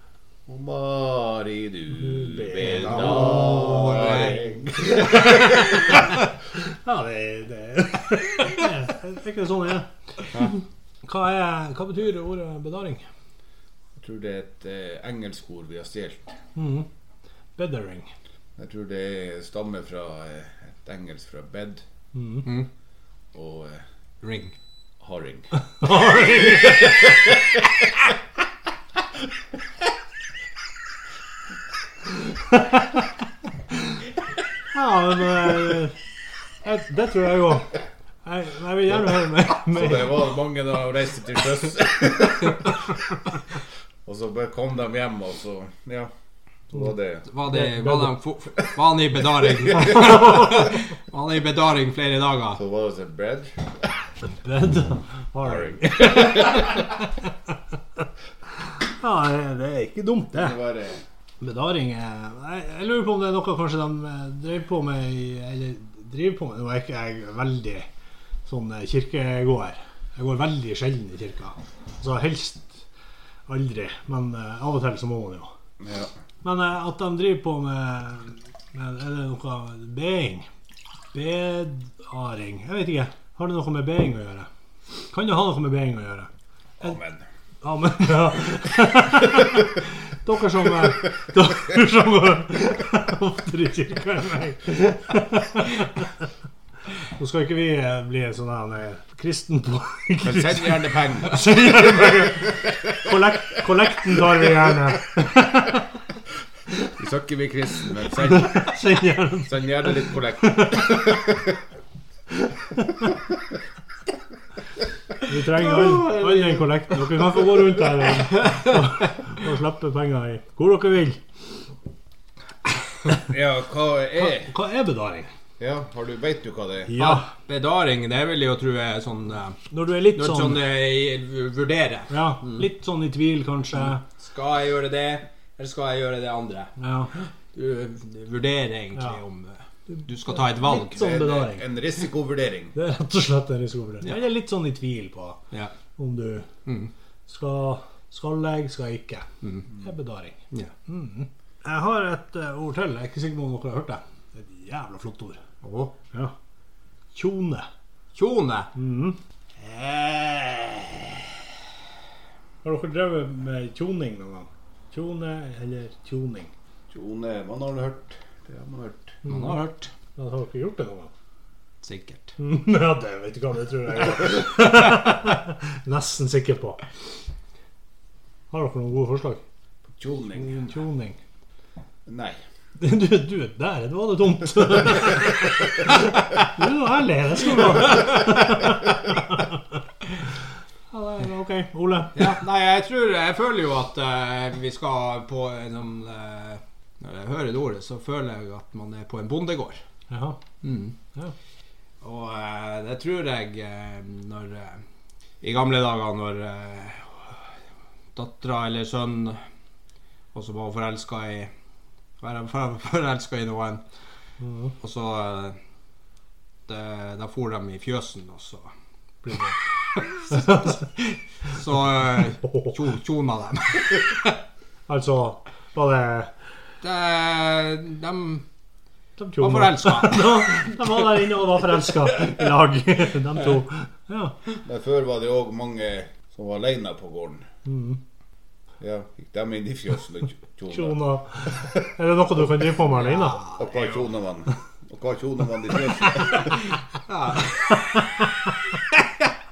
Å, Mari, du Bedare. bedare. Ja, det, det, det er ikke sånn det er. Hva, er, hva betyr ordet bedaring? Jeg tror det er et eh, engelsk ord vi har stjålet. Mhm. Bedaring. Jeg tror det stammer fra eh, et engelsk fra bed Mhm. Mm. og eh, Ring. haring. Ja, men eh, jeg, Det tror jeg òg. Jeg, jeg vil gjerne høre mer. Så mer. det var mange da og reiste til sjøs. og så bare kom de hjem, og så Ja. Så var det Var, det, var, de, fo- f- var han i bedaring? var han i bedaring flere dager? Så var det så bread. Bedaring. Ja, det- det er ikke dumt, det. Det var eh, det. Bedaring eh, Jeg, jeg lurer på om det er noe kanskje de eh, drev på med i- Eller driver på med Nå er ikke jeg veldig sånn eh, kirkegåer. Jeg går veldig sjelden i kirka. Så helst aldri. Men eh, av og til så må man jo. Ja. Men eh, at de driver på med, med Er det noe being? Bedaring? Jeg vet ikke. Har det noe med being å gjøre? Kan det ha noe med being å gjøre? Amen. Ja, men ja. Dere som eh, Dere som eh, oftere i kirka enn meg. Nå skal ikke vi eh, bli sånn her eh, kristen på Men send gjerne penger. Kollek- Kollekten tar vi gjerne. søkker vi kristen, men send, Send gjerne. send gjerne litt kollekt. Vi trenger alle all en kollekt. Dere kan få gå rundt her og, og, og slippe penger i hvor dere vil. Ja, hva er Hva er bedaring? Ja, har du, Vet du hva det er? Ja. Ah, Bedaring, det vil jeg jo tro er sånn eh, Når du er litt Når sånn, sånn eh, vurdere. ja, litt sånn i tvil, kanskje. Skal jeg gjøre det, eller skal jeg gjøre det andre? Ja. Du vurderer egentlig Ja. om eh, du skal ta et valg. Litt sånn En, bedaring. en risikovurdering. Det er rett og slett en risikoprøve. Jeg er litt sånn i tvil på Ja. om du Mm. skal skal jeg, skal jeg ikke. Det er bedaring. Mm. Ja. Jeg har et eh, ord til. Jeg er ikke sikker på om dere har hørt det. Det er et jævla flott ord. Åh. Ja. Tjone. Kjone. Eh. Har dere drevet med tjoning noen gang? Tjone eller tjoning? Tjone, man har hørt. Det har man hørt. Man har hørt. Men Har dere gjort det noen gang? Sikkert. Mm, ja, det vet du hva, det tror jeg jeg er Nesten sikker på. Har dere noen gode forslag? Tjoning. Tjoning. Nei. Du, du, der det var det tomt. Du er ærlig. Det skal du ha. Ja, det er OK. Ole? Ja, nei, jeg tror Jeg føler jo at eh, vi skal på en sånn eh, Når jeg hører det ordet, så føler jeg at man er på en bondegård. Mm. Jaha. Og eh, det tror jeg eh, når eh, I gamle dager når uh, dattera eller sønnen Og så var hun forelska i var- var- Forelska i noen. Mhm. Og så eh, det, Da for de i fjøsen, og så Blir det. Så eh, tjo, tjona dem. Altså, var det De, de De var tjona. forelska. De var der inne og var forelska i lag, de to. Ja. Men før var det òg mange som var aleine på gården. Mhm. Ja, gikk dem inn i fjøsen og tjo- tjona. Tjona. Er det noe du kan drive på med alene? Og hva tjona man? Og hva tjona man i fjøsen?